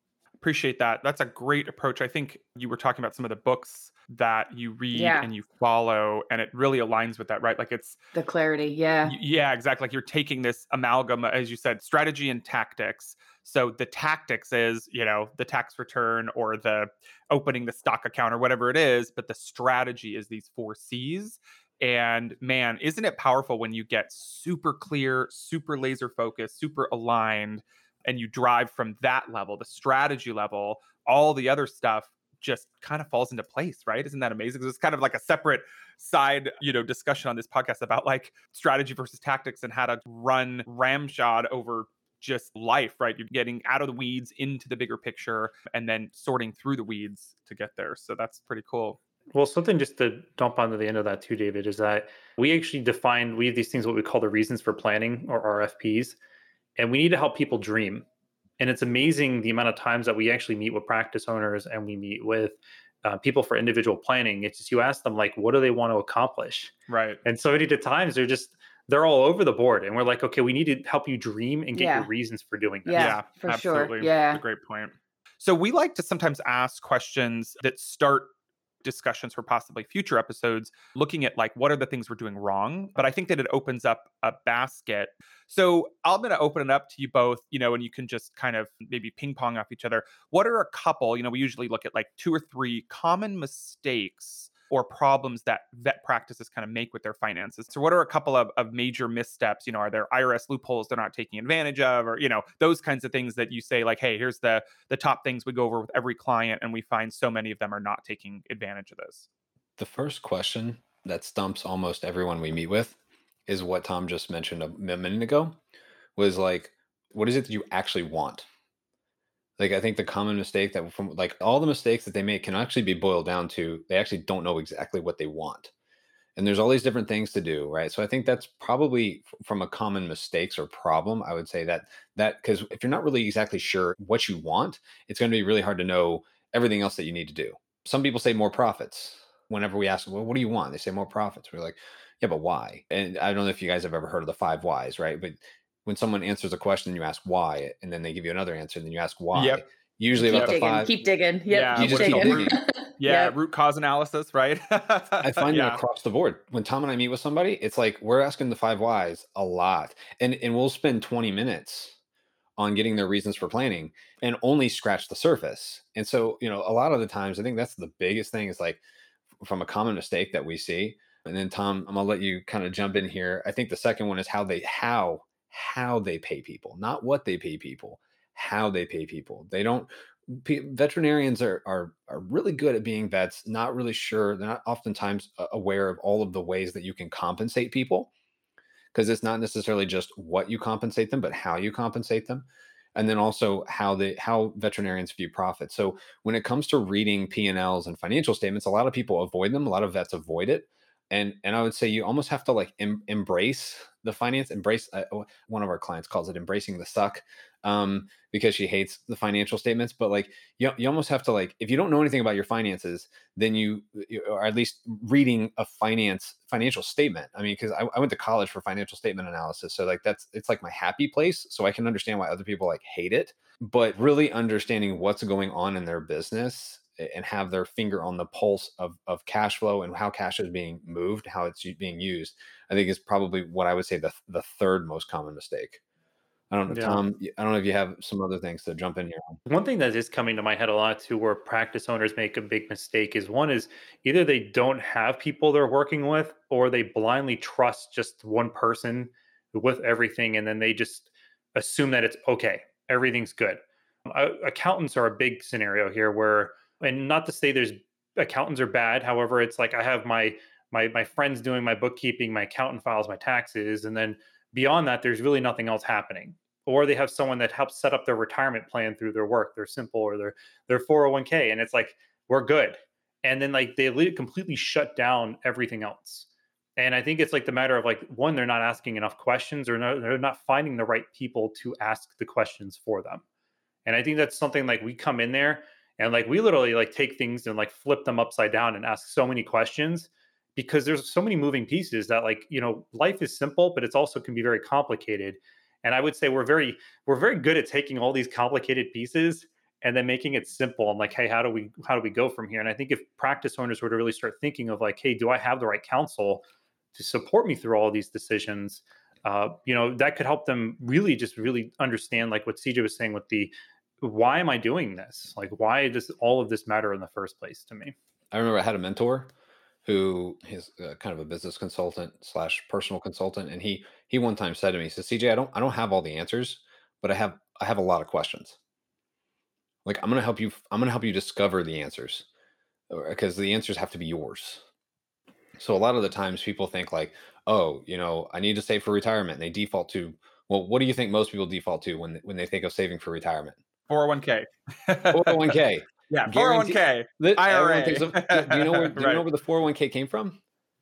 appreciate that. That's a great approach. I think you were talking about some of the books that you read yeah. and you follow, and it really aligns with that, right? Like it's the clarity. Yeah. Yeah, exactly. Like you're taking this amalgam, as you said, strategy and tactics. So the tactics is, you know, the tax return or the opening the stock account or whatever it is, but the strategy is these four C's. And man, isn't it powerful when you get super clear, super laser focused, super aligned, and you drive from that level, the strategy level, all the other stuff just kind of falls into place, right? Isn't that amazing? It's kind of like a separate side, you know, discussion on this podcast about like strategy versus tactics and how to run ramshod over just life, right? You're getting out of the weeds into the bigger picture and then sorting through the weeds to get there. So that's pretty cool. Well, something just to dump onto the end of that too, David, is that we actually define we have these things what we call the reasons for planning or RFPs, and we need to help people dream. And it's amazing the amount of times that we actually meet with practice owners and we meet with uh, people for individual planning. It's just you ask them like, what do they want to accomplish? Right. And so many times they're just they're all over the board, and we're like, okay, we need to help you dream and get Yeah. your reasons for doing this. Yeah, Yeah, for absolutely. sure. Yeah. That's a great point. So we like to sometimes ask questions that start discussions for possibly future episodes looking at like what are the things we're doing wrong but i think that it opens up a basket. So i'm going to open it up to you both you know and you can just kind of maybe ping pong off each other. What are a couple you know we usually look at like two or three common mistakes or problems that vet practices kind of make with their finances. So, what are a couple of, of major missteps? You know, are there IRS loopholes they're not taking advantage of, or you know, those kinds of things that you say, like, hey, here's the the top things we go over with every client, and we find so many of them are not taking advantage of this. The first question that stumps almost everyone we meet with is what Tom just mentioned a minute ago was like, what is it that you actually want? Like, I think the common mistake that from like all the mistakes that they make can actually be boiled down to they actually don't know exactly what they want. And there's all these different things to do, right? So I think that's probably from a common mistakes or problem. I would say that that because if you're not really exactly sure what you want, it's going to be really hard to know everything else that you need to do. Some people say more profits. Whenever we ask, well, what do you want? They say more profits. We're like, yeah, but why? And I don't know if you guys have ever heard of the five whys, right? But when someone answers a question, you ask why, and then they give you another answer, and then you ask why. Yep. Usually keep about the digging, five. keep digging. Yep, Yeah, you just keep digging. digging. Yeah, Yep. root cause analysis, right? I find yeah. it across the board. When Tom and I meet with somebody, it's like we're asking the five whys a lot, and and we'll spend twenty minutes on getting their reasons for planning and only scratch the surface. And so, you know, a lot of the times, I think that's the biggest thing is like from a common mistake that we see. And then Tom, I'm gonna let you kind of jump in here. I think the second one is how they how how they pay people, not what they pay people, how they pay people. They don't veterinarians are, are are really good at being vets not really sure they're not oftentimes uh, aware of all of the ways that you can compensate people because it's not necessarily just what you compensate them but how you compensate them and then also how they how veterinarians view profit so when it comes to reading p&l's and financial statements a lot of people avoid them a lot of vets avoid it and and i would say you almost have to like em- embrace the finance embrace uh, one of our clients calls it embracing the suck um, because she hates the financial statements. But like you, you almost have to like if you don't know anything about your finances, then you, you or at least reading a finance financial statement. I mean, because I, I went to college for financial statement analysis, so like that's it's like my happy place. So I can understand why other people like hate it. But really understanding what's going on in their business and have their finger on the pulse of, of cash flow and how cash is being moved, how it's being used, I think is probably what I would say the the third most common mistake. I don't know, Yeah. Tom. I don't know if you have some other things to jump in here. One thing that is coming to my head a lot too, where practice owners make a big mistake is one is either they don't have people they're working with, or they blindly trust just one person with everything, and then they just assume that it's okay, everything's good. Uh, accountants are a big scenario here, where, and not to say there's accountants are bad. However, it's like I have my my my friends doing my bookkeeping, my accountant files my taxes, and then beyond that, there's really nothing else happening. Or they have someone that helps set up their retirement plan through their work their simple or their their 401k and it's like we're good. And then like they completely shut down everything else. And i think it's like the matter of like one they're not asking enough questions or no, they're not finding the right people to ask the questions for them. And i think that's something like we come in there and like we literally like take things and like flip them upside down and ask so many questions because there's so many moving pieces that like you know life is simple but it's also can be very complicated and i would say we're very we're very good at taking all these complicated pieces and then making it simple and like hey how do we how do we go from here? And i think if practice owners were to really start thinking of like hey do i have the right counsel to support me through all these decisions? Uh, you know that could help them really just really understand like what cj was saying with the why am i doing this like why does all of this matter in the first place to me I remember I had a mentor who is uh, kind of a business consultant slash personal consultant, and he he one time said to me, he says, "CJ, I don't I don't have all the answers, but I have I have a lot of questions. Like I'm gonna help you. I'm gonna help you discover the answers because the answers have to be yours. So a lot of the times people think like, oh, you know, I need to save for retirement, and they default to well, what do you think most people default to when when they think of saving for retirement? 401k. 401k. yeah, 401k. The- IRA. thinks of- do you know where do you Right. know where the 401k came from?